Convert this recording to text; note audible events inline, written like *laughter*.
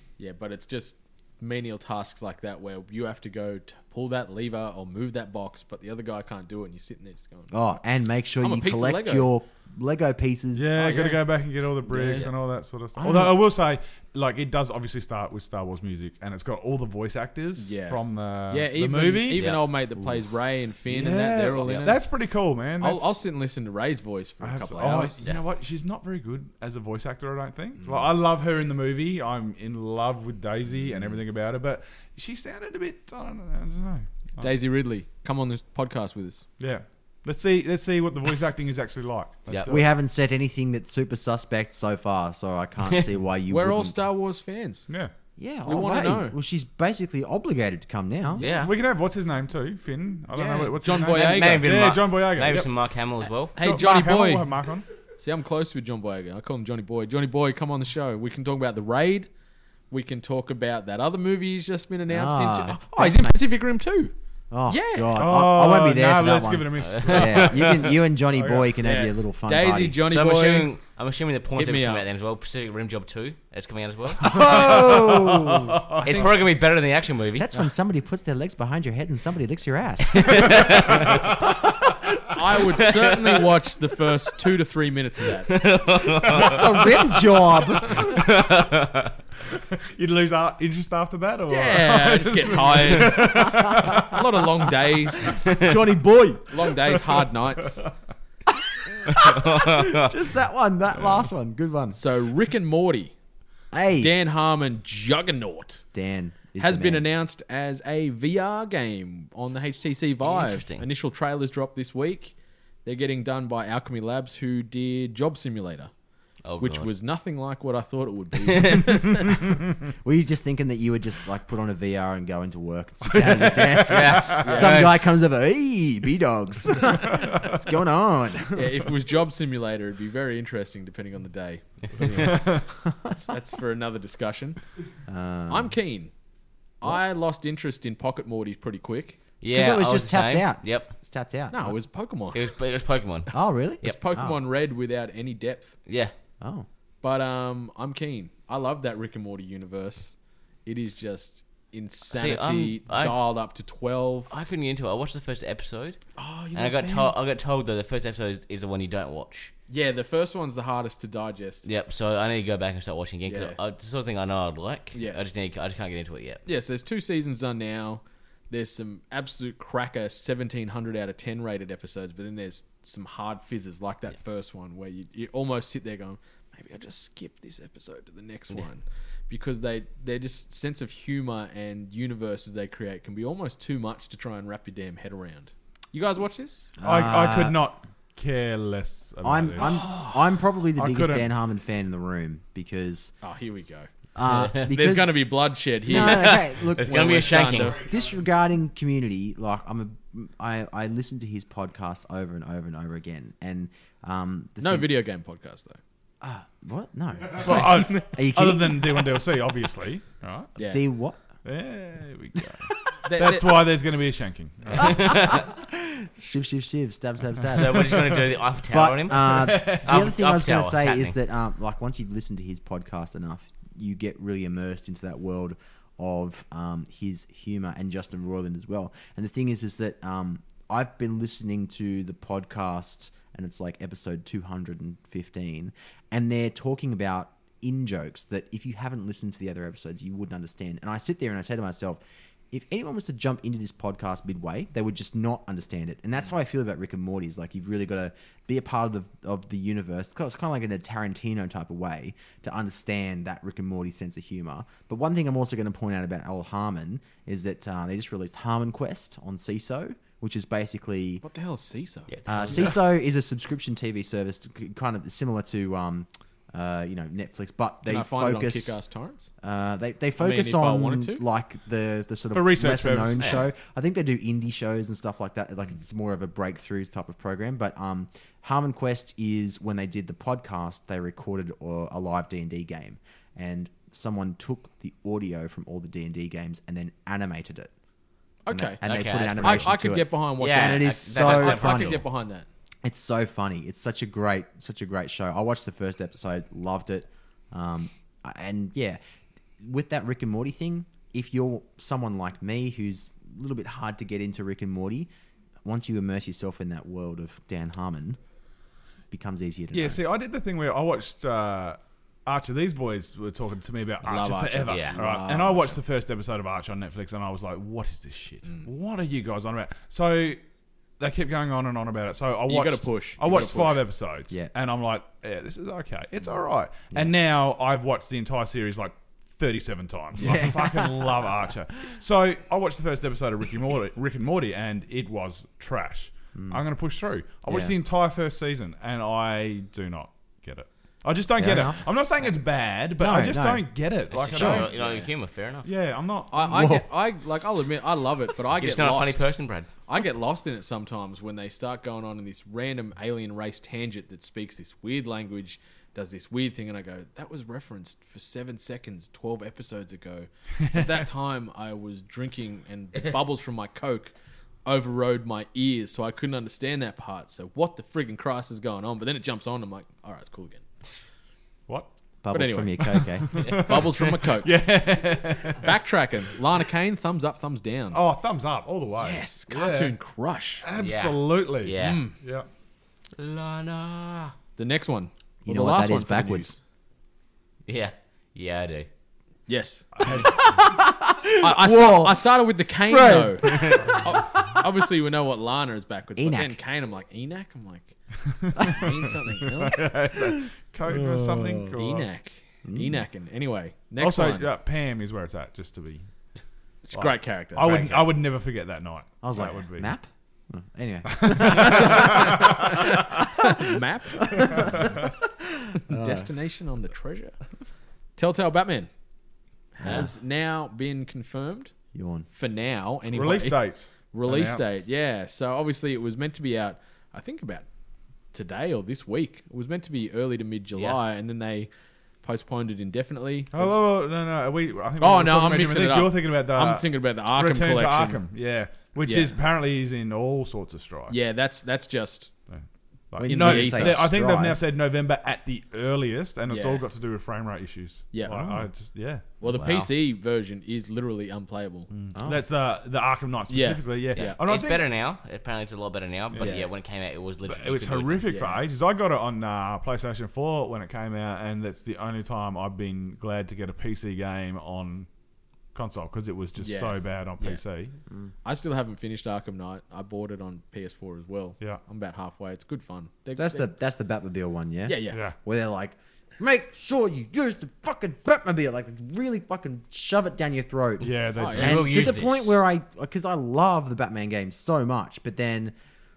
Yeah, but it's just menial tasks like that where you have to go to pull that lever or move that box, but the other guy can't do it, and you're sitting there just going, oh, and make sure I'm a you piece of collect Lego. your Lego pieces. Yeah, Oh, got to yeah. go back and get all the bricks yeah. and all that sort of stuff. I Although don't- I will say, like, it does obviously start with Star Wars music, and it's got all the voice actors Yeah. from the "Yeah, Uh, the even movie. even old mate that plays Ray and Finn and that they're all in it." That's pretty cool, man. I'll, That's- I'll sit and listen to Ray's voice for a Perhaps- couple of Mm. oh, hours. you know what? She's not very good as a voice actor, I don't think. Like, I love her in the movie. I'm in love with Daisy Mm. and everything about her, but she sounded a bit. I don't know. I don't know. I- Daisy Ridley, come on this podcast with us. Yeah. Let's see. Let's see what the voice acting is actually like. Let's Yeah. do Uh, We it. haven't said anything that's super suspect so far, so *laughs* I can't see why you. We're all wouldn't. Star Wars fans. Yeah. Yeah, We oh, wanna wait. know. Well, she's basically obligated to come now. Yeah. We can have what's his name too, Finn. I don't Yeah. know what's John his name. Boyega. Maybe Yeah, Mark- John Boyega. Maybe Yep. some Mark Hamill as well. Hey, Sure, Johnny Mark Hamill, Boy. we'll have Mark on. See, I'm close with John Boyega. I call him Johnny Boy. Johnny Boy, come on the show. We can talk about the raid. We can talk about that other movie he's just been announced Ah, into. Oh, he's in Pacific Rim too. Oh Yeah. God, Oh, I, I won't be there nah, for that let's one. give it a Oh, miss. *laughs* yeah, you, can, you and Johnny Okay. Boy can have Yeah. your little fun Daisy, party. Johnny so I'm Boy. assuming I'm assuming the porn Hit me coming up. out then as well. Pacific Rim Job Two that's coming out as well. Oh, it's probably gonna be better than the action movie. That's when somebody puts their legs behind your head and somebody licks your ass. I *laughs* would certainly watch the first two to three minutes of that. That's a rim *laughs* job. You'd lose our interest after that, or Yeah, I just get tired. a lot of long days, Johnny Boy. long days, hard nights. Just that one, that last one. Good one. So Rick and Morty, Hey, Dan Dan, Harmon, Juggernaut, is has the been man. announced as a VR game on the HTC Vive. Interesting. Initial trailers dropped this week. They're getting done by Alchemy Labs, who did Job Simulator, oh, *laughs* which God. was nothing like what I thought it *laughs* would be. Were you just thinking that you would just like put on a VR and go into work and sit down at the desk? Some guy comes over, hey, B dogs, what's going on? yeah, if it was Job Simulator, it'd be very interesting depending on the day. But anyway, *laughs* that's, that's for another discussion. Um, I'm keen. I lost interest in Pocket Morty pretty quick. yeah, it was I just the tapped same. out. Yep, It's tapped out. No, it was Pokemon. it was Ah. it was Pokemon. Oh, really? It's Pokemon Red without any depth. Yeah, Oh, But um, I'm keen. I love that Rick and Morty universe. It is just insanity I- dialed up to twelve. I couldn't get into it. I watched the first episode, Oh, and I got told I got told though the first episode is, is the one you don't watch. Yeah, the first one's the hardest to digest. Yep. So I need to go back and start watching again because Yeah. I, it's the sort of thing I know I'd like. Yeah. I just need. I just can't get into it yet. Yes, there's two seasons done now. There's some absolute cracker 1700 out of 10 rated episodes, but then there's some hard fizzes like that first one where you, you almost sit there going, maybe I'll just skip this episode to the next one. Because they their just sense of humor and universes they create can be almost too much to try and wrap your damn head around. You guys watch this? *laughs* I, I could not care less. About Uh, I'm this. I'm I'm probably the I biggest couldn't- Dan Harmon fan in the room because Oh, here we go. uh, There's because going to be bloodshed here. no, no, okay, look, It's gonna be a Kinda. shanking. disregarding community like i'm a i i listen to his podcast over and over and over again and um the No thing- video game podcast, though. what no Well, I- you other kidding? than D1 DLC, obviously. All right. Yeah. do you what There *laughs* we go. They- That's they- why there's going to be a shanking. All right. shiv shiv shiv stab stab stab So we're just gonna do the Eiffel Tower on but him. *laughs* *laughs* uh, the Up- other thing i was going to uptower, say happening. is that um like once you listen to his podcast enough you get really immersed into that world of um his humor and justin roiland as well and the thing is is that um i've been listening to the podcast and it's like episode 215 and they're talking about in jokes that if you haven't listened to the other episodes you wouldn't understand and i sit there and i say to myself if anyone was to jump into this podcast midway they would just not understand it and that's how i feel about rick and morty is like you've really got to be a part of the of the universe it's kind of like in a tarantino type of way to understand that rick and morty sense of humor but one thing i'm also going to point out about old harmon is that uh, they just released harmon quest on CISO, which is basically What the hell is CISO? Yeah, uh, CISO is a subscription TV service, to, kind of similar to um, uh, you know Netflix, but they Can I find it on focus. Kick-Ass torrents? Uh, they they I mean, focus if I on wanted to. like the the sort For of research lesser known purposes. show. Yeah. I think they do indie shows and stuff like that. Like it's more of a breakthrough type of program. But um, Harmon Quest is when they did the podcast, they recorded a, a live D and D game, and someone took the audio from all the D and D games and then animated it. And they- Okay. and they, Okay, put an that's- animation. I- I could to it. get behind watching Yeah, that. and it is that- that- so that's- I could funny. get behind that. It's so funny. It's such a great, such a great show. I watched the first episode, loved it, um, and yeah, with that Rick and Morty thing, if you're someone like me who's a little bit hard to get into Rick and Morty, once you immerse yourself in that world of Dan Harmon, it becomes easier to Yeah, know. see, I did the thing where I watched uh, Archer. These boys were talking to me about Love Archer Archer. forever. Yeah. all right? Love And I watched the first episode of Archer on Netflix and I was like, what is this shit? Mm. What are you guys on about? So they kept going on and on about it. So I You watched. gotta push. I You watched gotta push. five episodes. Yeah. Mm. And I'm like, yeah, this is okay. It's all right. And now I've watched the entire series like 37 times. I Yeah. *laughs* fucking love Archer. So I watched the first episode of Rick and Morty, Rick and, Morty and it was trash. Mm. I'm going to push through. I watched Yeah. the entire first season and I do not get it. I just don't Fair get enough. it. I'm not saying it's bad, but No, I just no. don't get it. It's Like, just I your- don't- your humour, fair enough. Yeah, I'm not. I, I, Whoa. get, I like. I'll admit, I love it, but I You're get just not a lost. funny person, Brad. I get lost in it sometimes when they start going on in this random alien race tangent that speaks this weird language, does this weird thing, and I go, "That was referenced for seven seconds, twelve episodes ago." At that time, I was drinking, and the bubbles from my coke overrode my ears, so I couldn't understand that part. So, what the friggin' Christ is going on? But then it jumps on. I'm like, "All right, it's cool again." What? Bubbles from your coke, eh? Yeah, *laughs* Bubbles from a coke. Yeah. Backtracking. Lana Kane, thumbs up, thumbs down. Oh, thumbs up all the way. Yes, cartoon Yeah. crush. Absolutely. Yeah. Mm. Yeah. Lana. The next one. You Or know the what last that one is for the backwards. news. Yeah, yeah, I do. Yes. *laughs* I, I, start, I started with the cane Fred. though. *laughs* O- Obviously, we know what Lana is backwards. But Enoch. then cane, I'm like Enoch. I'm like *laughs* does that mean something else. Code for something. Cool. Enoch. Mm. Enoch. And anyway, next also, one. uh, Pam is where it's at, just to be. It's a great character. I would. Great I would never forget that night. I was that like, would be. map. Oh, Anyway, *laughs* Map. *laughs* Destination on the treasure. Telltale Batman Ah. has now been confirmed. Yawn. For now, anyway. Release date Release announced. date. Yeah. So obviously it was meant to be out. I think about today or this week. It was meant to be early to mid July, and then they postponed it indefinitely. Oh, whoa, whoa, no, no. Are we, I think we Oh, were talking no, I'm about mixing different it things. You're up. thinking about the. I'm thinking about the Arkham Return to collection. Arkham. Yeah, which Yeah. is apparently is in all sorts of strife. Yeah, that's that's just. Like, in no, the they- ether. I think they've now said November at the earliest, and it's Yeah. all got to do with frame rate issues. Yeah. Oh. Like, I just yeah. Well, the PC version is literally unplayable. Hmm. That's the the Arkham Knight Oh. Yeah. specifically. Yeah, Yeah. And I it's think- better now. Apparently, it's a lot better now. But Yeah. yeah, when it came out, it was literally It was you couldn't do horrific anything. for ages. I got it on uh, PlayStation 4 when it came out, and that's the only time I've been glad to get a PC game on console because it was just Yeah. so bad on Yeah. Mm. PC. I still haven't finished Arkham Knight. I bought it on PS4 as well. Yeah, I'm about halfway. It's good fun. They- that's they- the that's the Batmobile one, yeah. Yeah, yeah. Yeah. Where they're like, make sure you use the fucking Batmobile, like really fucking shove it down your throat. Yeah, they Oh, do. yeah. and We'll to use the this. point where I, because I love the Batman game so much, but then